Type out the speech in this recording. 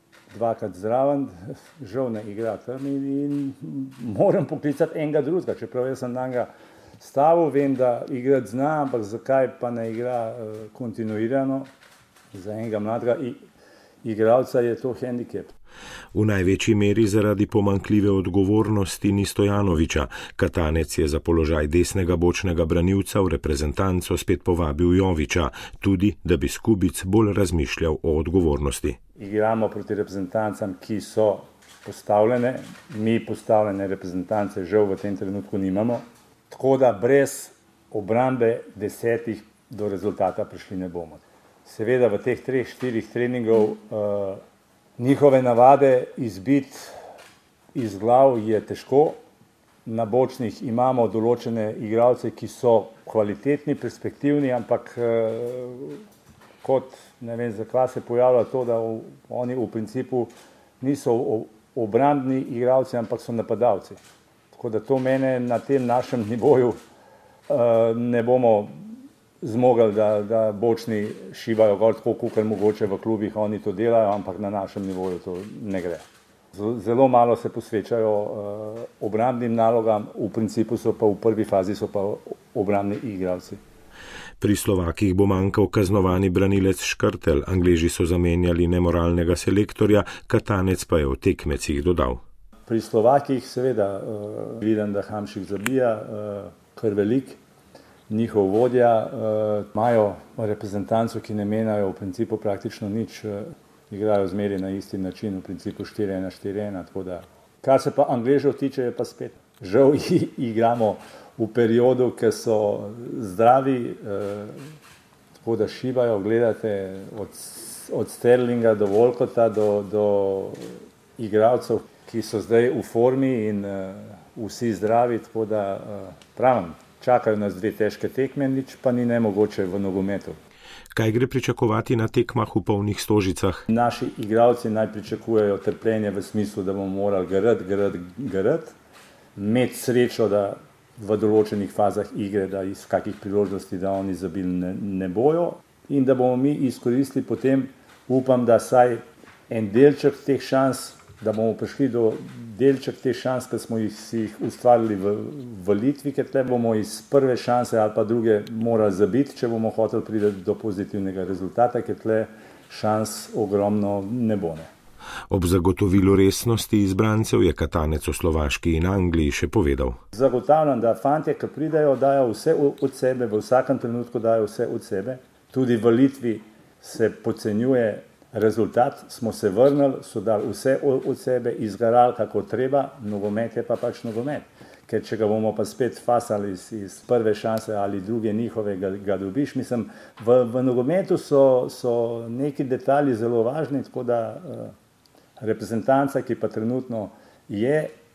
dvakrat zraven, žal ne igra tam in, in moram poklicati enega drugega, čeprav jaz sem na njega stavu, vem, da igrati zna, ampak zakaj pa ne igra uh, kontinuirano za enega mladega igralca, je to handicap. V največji meri zaradi pomankljive odgovornosti ni Stojanoviča. Katanec je za položaj desnega bočnega branilca v reprezentanco spet povabil Joviča, tudi da bi Skubic bolj razmišljal o odgovornosti. Igramo proti reprezentancam, ki so postavljene, mi postavljene reprezentance žal v tem trenutku nimamo, Tako da brez obrambe desetih do rezultata prišli ne bomo. Seveda v teh treh, štirih treningov uh, njihove navade izbiti iz glav je težko. Na bočnih imamo določene igralce, ki so kvalitetni, perspektivni, ampak uh, kot ne vem, zakaj se pojavlja to, da v, oni v principu niso obrambni igralci, ampak so napadalci. Tako da to mene na tem našem nivoju uh, ne bomo zmogli, da, da bočni šivajo gor tako, kot mogoče v klubih, oni to delajo, ampak na našem nivoju to ne gre. Zelo malo se posvečajo uh, obrambnim nalogam, v principu so pa v prvi fazi pa obrambni igralci. Pri Slovakih bo manjkal kaznovani branilec Škrtel, Angleži so zamenjali nemoralnega selektorja, Katanec pa je v tekmecih dodal. Pri Slovakih seveda uh, vidim, da Hamšik zabija uh, kar velik, njihov vodja uh, imajo reprezentanco, ki ne menjajo v principu praktično nič, uh, igrajo zmeri na isti način, v principu 4-1-4-1. Kar se pa Angležev tiče, je pa spet. Žal igramo v periodu, ki so zdravi, uh, tako da šivajo, gledate od, od Sterlinga do Volkota do, do igralcev, ki so zdaj v formi in uh, vsi zdravi, tako da uh, pravim, čakajo nas dve težke tekme, nič pa ni nemogoče v nogometu. Kaj gre pričakovati na tekmah v polnih stožicah? Naši igralci naj pričakujejo trpljenje v smislu, da bomo morali grad, grad, grad, imeti srečo, da v določenih fazah igre, da iz kakih priložnosti, da oni zabili ne, ne bojo in da bomo mi izkoristili potem, upam, da saj en delček teh šans da bomo prišli do delček te šanse, ki smo jih, jih ustvarili v, v Litvi, ker te bomo iz prve šanse ali pa druge morali zabiti, če bomo hoteli priti do pozitivnega rezultata, ker tle šans ogromno ne bo. Ne. Ob zagotovilu resnosti izbrancev je Katanec v Slovaški in Angliji še povedal. Zagotavljam, da fanti, ki pridajo, dajo vse od sebe, v vsakem trenutku dajo vse od sebe. Tudi v Litvi se podcenjuje rezultat, smo se vrnili, so dali vse od sebe, izgarali kako treba, nogomet je pa pač nogomet ker če ga bomo pa spet fasali iz, iz prve šanse ali druge njihove, ga, ga dobiš. Mislim, v, v nogometu so, so neki detalji zelo važni, tako da uh, reprezentanca, ki pa trenutno je,